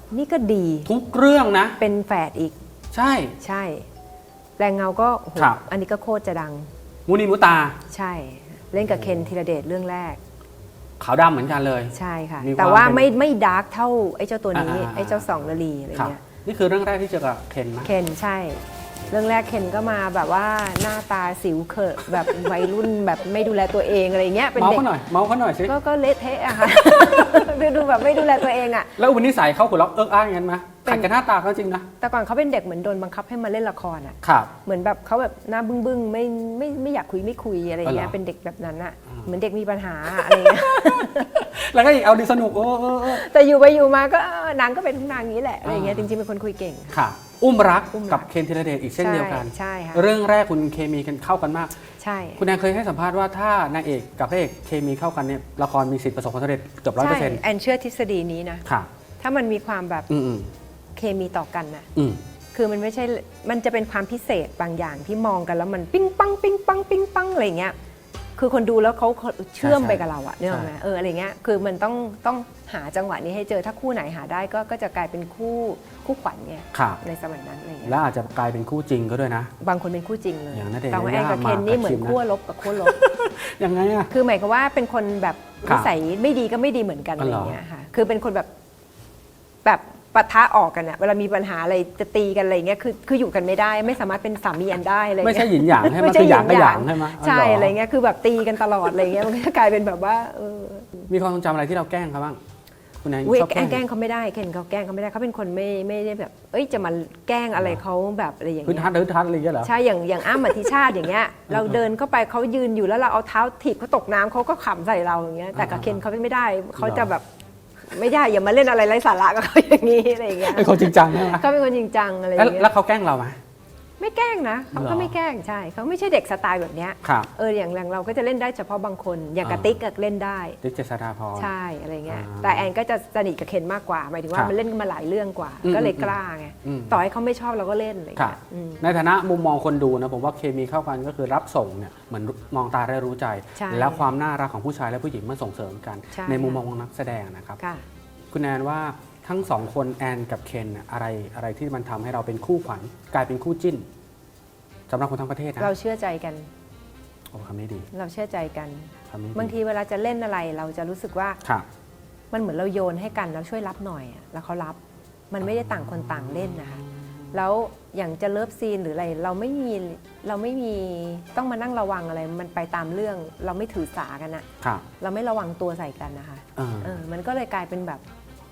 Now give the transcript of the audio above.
นี่ก็ดีทุกเรื่องนะ เป็นแฝดอีก ใช่ ใช่แรงเงาก็โอ้โหครับ อันนี้ก็โคตรจะดัง มูนีมูตาใช่ เล่นกับเคนธีรเดชเรื่องแรก ขาวดำเหมือนกันเลย ใช่ค่ะ มีความแต่ว่าเป็นไม่ไม่ดาร์กเท่าไอ้เจ้าตัวนี้ อ่าๆๆ ไอ้เจ้าสองละลีอะไรครับ เงี้ย นี่คือเรื่องแรกที่เจอกับเคนไหมเคนใช่ เรื่องแรกเคนก็มาแบบว่าหน้าตาสิวเขอะแบบวัยรุ่นแบบไม่ดูแลตัวเองอะไรเงี้ยเป็นเมาเด็กเขาหน่อยเมาเขาหน่อยสิก็ก็เละเทะอะค่ะดูดูแบบไม่ดูแลตัวเองอะ แล้วอุปนิสัยเขาขุดล็อกเอิกอ้างอย่างนั้นไหมเป็น ขัดกับหน้าตาเขาจริงนะแต่ก่อนเขาเป็นเด็กเหมือนโดนบังคับให้มาเล่นละครอะครับ เหมือนแบบเขาแบบหน้าบึ้งบึ้งๆไม่ไม่ไม่อยากคุยไม่คุยอะไรเงี้อ๋อเหรอยเป็นเด็กแบบนั้นอะเหมือนเด็กมีปัญหาอะไรเงี้ย แล้วก็อีกเอาดีสนุกโอ้เออเออแต่อยู่ไปอยู่มาก็เออนางก็เป็นทุกนางอย่างนี้แหละอะไรเงี้ยจริงๆเป็นคนคุยเก่ง ค่ะ อุ้มรักอุ้มรัก กับเคนธีรเดชอีกเช่นเดียวกันใช่ใช่ค่ะเรื่องแรกคุณเคมีกันเข้ากันมาก ใช่คุณแอนเคยให้สัมภาษณ์ว่าถ้านางเอกกับพระเอกเคมีเข้ากันเนี่ยละครมีสิทธิ์ประสบความสำเร็จเกือบร้อยเปอร์ใช่เซ็นต์แอนเชื่อทฤษฎีนี้นะค่ะ ถ้ามันมีความแบบอืมอืมเคมีต่อกันน่ะ อืม คือมันไม่ใช่ มันจะเป็นความพิเศษบางอย่างที่มองกันแล้วมันปิ้งปังปิ้งปังปิ้งปังอะไรเงี้ย คือคนดูแล้วเขาเชื่อมไปกับเราอะเนี่ยหรอกไหมเอออะไรเงี้ยคือมันต้องต้องหาจังหวะนี้ให้เจอถ้าคู่ไหนหาได้ก็ก็จะกลายเป็นคู่คู่ขวัญไงค่ะในสมัยนั้นอะไรเงี้ยและอาจจะกลายเป็นคู่จริงก็ด้วยนะ บางคนเป็นคู่จริงเลยอย่างณเดชน์แต่ว่าแอนกับยาย่าเคนนี่หมากกับเหมือคินมนะขั้วลบกับขั้วลบยังไงอะคือหมายความว่าเป็นคนแบบครันิบสัยไม่ดีก็ไม่ดีเหมือนกันอ๋อะอไรเหรอเงี้ยค่ะคือเป็นคนแบบแบบ ปะทะออกกันอะเวลามีปัญหาอะไรจะตีกันอะไรเงี้ยคือคืออยู่กันไม่ได้ ไม่สามารถเป็นสามีอันได้อะไรไม่เงี้ย ใช่หยินหยางใช่ไหมไม่ใช่คือหยางหก็ยินหหยายางงใช่ไหมใช่หอะไรเงี้ยคือแบบตีกันตลอดอะไรเงี้ยมันก็จะกลายเป็นแบบว่าเออมีความทรงจำอะไรที่เราแกล้งเขาบ้าง คุณแอนเว้ยชอบแกแกล้ล้งงเขาไม่ได้เคนเขาแกล้งเขาไม่ได้เขาเป็นคนไม่ไม่ได้แบบ เอ้ยจะมาแกล้งอะไรเขาแบบอะไรอย่างพื้นเงี้ทัดยหรือทัดอะไรอย่างเงี้ยเหรอ ใช่อย่างอย่างอ้ำอธิชาติอย่างเงี้ย เราเดินเข้าไปเขายืนอยู่แล้วเราเอาเท้าถีบเขาตกน้ำเขาก็ขำใส่เราอย่างเงี้ยแต่กับเคนเขาไม่ได้เขาจะแบบ ไม่ได้อย่ามาเล่นอะไรไร้สาระกับเขาอย่างนี้อะไรอย่างเงี้ยเป็นคนจริงจังใช่ไหมเขาเป็นคนจริงจังอะไรอแล้วย่างเงี้แล้วยเขาแกล้งเราไหม ไม่แกล้งนะเขาเหรก็อไม่แกล้งใช่เขาไม่ใช่เด็กสไตล์แบบเนี้ยครับเอออย่างอย่างเราก็จะเล่นได้เฉพาะบางคน อย่างกระอ่าติกก็เล่นได้ดิเจษฎาพร ใช่อะไรเงี้ยอ่าแต่แอนก็จะสนิทกับเคนมากกว่าหมายถึงคว่ารับมันเล่นกันมาหลายเรื่องกว่า อืมก็เลยอืมกล้าไงอืม ต่อให้เขาไม่ชอบเราก็เล่นอะไรค่ะ เงี้ยอืม ในฐานะมุมมองคนดูนะผมว่าเคมีเข้ากันก็คือรับส่งเนี่ยเหมือนมองตาได้รู้ใจ ใช่แล้วความน่ารักของผู้ชายและผู้หญิงมันส่งเสริมกันใช่ในมุมมองของนักแสดงนะครับ ค่ะ คุณแอนว่า ทั้งสองคนแอนกับเคนน่ะอะไรอะไรที่มันทำให้เราเป็นคู่ขวัญกลายเป็นคู่จิ้นสำหรับคนทั้งประเทศนะเราเชื่อใจกัน โอ้คำนี้ดีเราเชื่อใจกัน คำนี้ดีบางทีเวลาจะเล่นอะไรเราจะรู้สึกว่าครับ มันเหมือนเราโยนให้กันแล้วช่วยรับหน่อยอะแล้วเขารับ มันไม่ได้ต่างคนต่างเล่นนะคะ แล้วอย่างจะเลิฟซีนหรืออะไรเราไม่มีเราไม่มีต้องมานั่งระวังอะไร มันไปตามเรื่องเราไม่ถือสากันอะครับเราไม่ระวังตัวใส่กันนะคะ เออ เออมันก็เลยกลายเป็นแบบ